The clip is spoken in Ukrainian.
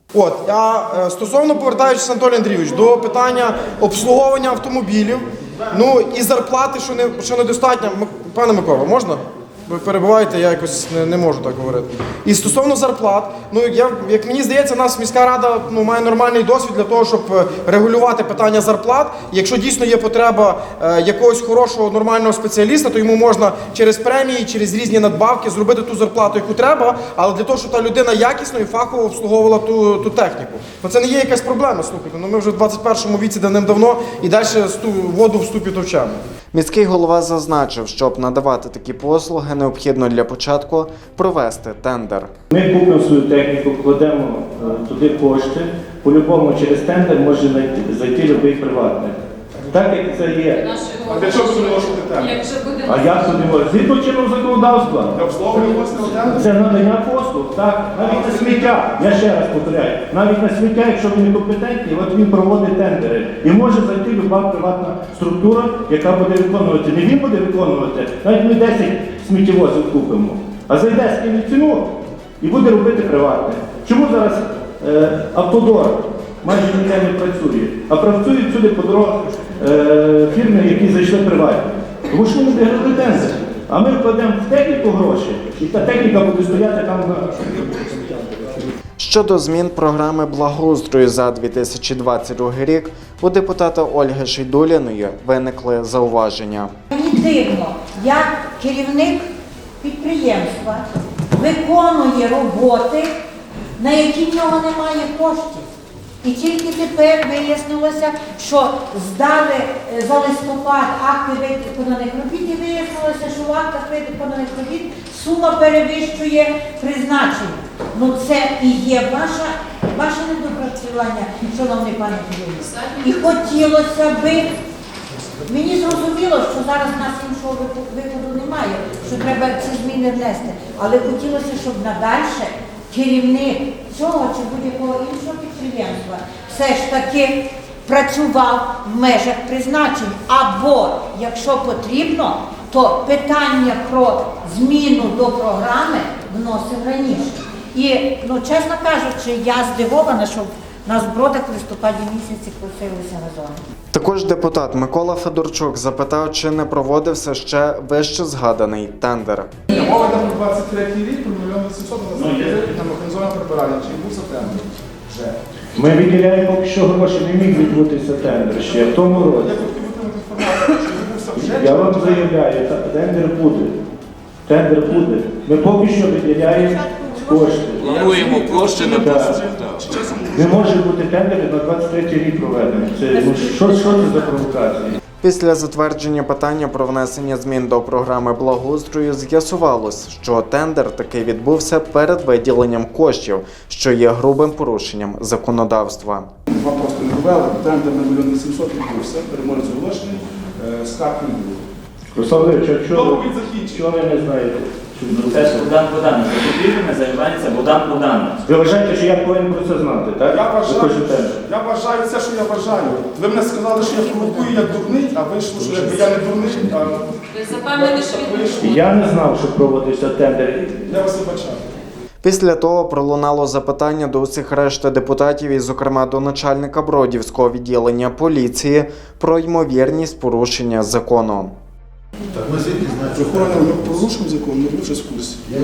От, а е, стосовно повертаючись, Анатолій Андрійович, до питання обслуговування автомобілів, ну і зарплати, що не що недостатньо. Пане Микола, можна? Ви перебуваєте, я якось не, не можу так говорити. І стосовно зарплат, ну я як мені здається, нас міська рада ну має нормальний досвід для того, щоб е, регулювати питання зарплат. Якщо дійсно є потреба е, якогось хорошого нормального спеціаліста, то йому можна через премії, через різні надбавки зробити ту зарплату, яку треба, але для того, щоб та людина якісно і фахово обслуговувала ту, ту техніку. Ну це не є якась проблема. Слухайте. Ну ми вже в 21-му віці давним-давно і далі воду в ступі товчемо. Міський голова зазначив, щоб надавати такі послуги, необхідно для початку провести тендер. Ми купимо свою техніку, кладемо е, туди кошти, по-любому через тендер може знайти- зайти будь-який приватник. Так як це є. А для чого ви виносите тему? Якщо А як туди може? Згідно чинного законодавства. Для обслуговування власного тендеру? Це надання послуг, так, навіть на сміття. Я ще раз повторяю, навіть на сміття, якщо він некомпетентний, от він проводить тендери. І може зайти люба приватна структура, яка буде виконувати. Не він буде виконувати, навіть ми 10 сміттєвозів купимо, а зайде скине ціну і буде робити приватне. Чому зараз е, автодор майже ніде не працює, а працюють сюди по дорогах е, фірми, які зайшли приватні. Тому що вони виграли тендер. А ми вкладемо в техніку гроші, і та техніка буде стояти там на Щодо змін програми благоустрою за 2022 рік, у депутата Ольги Шейдуліної виникли зауваження. Мені дивно, як керівник підприємства виконує роботи, на які в нього немає коштів. І тільки тепер вияснилося, що здали е, за листопад акти виконаних робіт, і вияснилося, що в актах виконаних робіт сума перевищує призначення. Ну це і є ваша, ваше недопрацювання, шановний пане керівник. І хотілося би Мені зрозуміло, що зараз в нас іншого виходу немає, що треба ці зміни внести. Але хотілося, щоб надальше керівник цього чи будь-якого іншого підприємства все ж таки працював в межах призначень. Або, якщо потрібно, то питання про зміну до програми вносив раніше. І, ну, чесно кажучи, я здивована, що на збродах в листопаді місяці просилися газони. Також депутат Микола Федорчук запитав, чи не проводився ще вище згаданий тендер. Мова йде про 23 рік, про мільйон 800 Ну, є. на механізоване прибирання. Чи був це тендер? Вже. Ми виділяємо поки що гроші, не міг відбутися тендер ще в тому Я році. Я вам заявляю, тендер буде. Тендер буде. Ми поки що виділяємо кошти. Плануємо кошти на Так. Не може бути тендер на 23 рік проведений. Це ну, що, що це за провокація? Після затвердження питання про внесення змін до програми благоустрою з'ясувалось, що тендер таки відбувся перед виділенням коштів, що є грубим порушенням законодавства. Два просто не провели, тендер на мільйон 800 відбувся, переможець оголошений, е, скарг не було. Руслан Ігорович, а чого ви не знаєте? Це ж Богдан Богданович. Потрібне займається Богдан Богданович. Ви вважаєте, що я повинен про це знати, так? Я Ви вважаю, хочете я вважаю це, що я вважаю. Ви мене сказали, що я провокую як дурний, а вийшло, що якби я не дурний, а ви запевнені, що він Я не знав, що проводився тендер. я вас вибачаю. Після того пролунало запитання до усіх решти депутатів, і, зокрема до начальника Бродівського відділення поліції, про ймовірність порушення закону. Так, ми звідки знаємо? Охорона, ми порушимо закон, ми вже в курсі.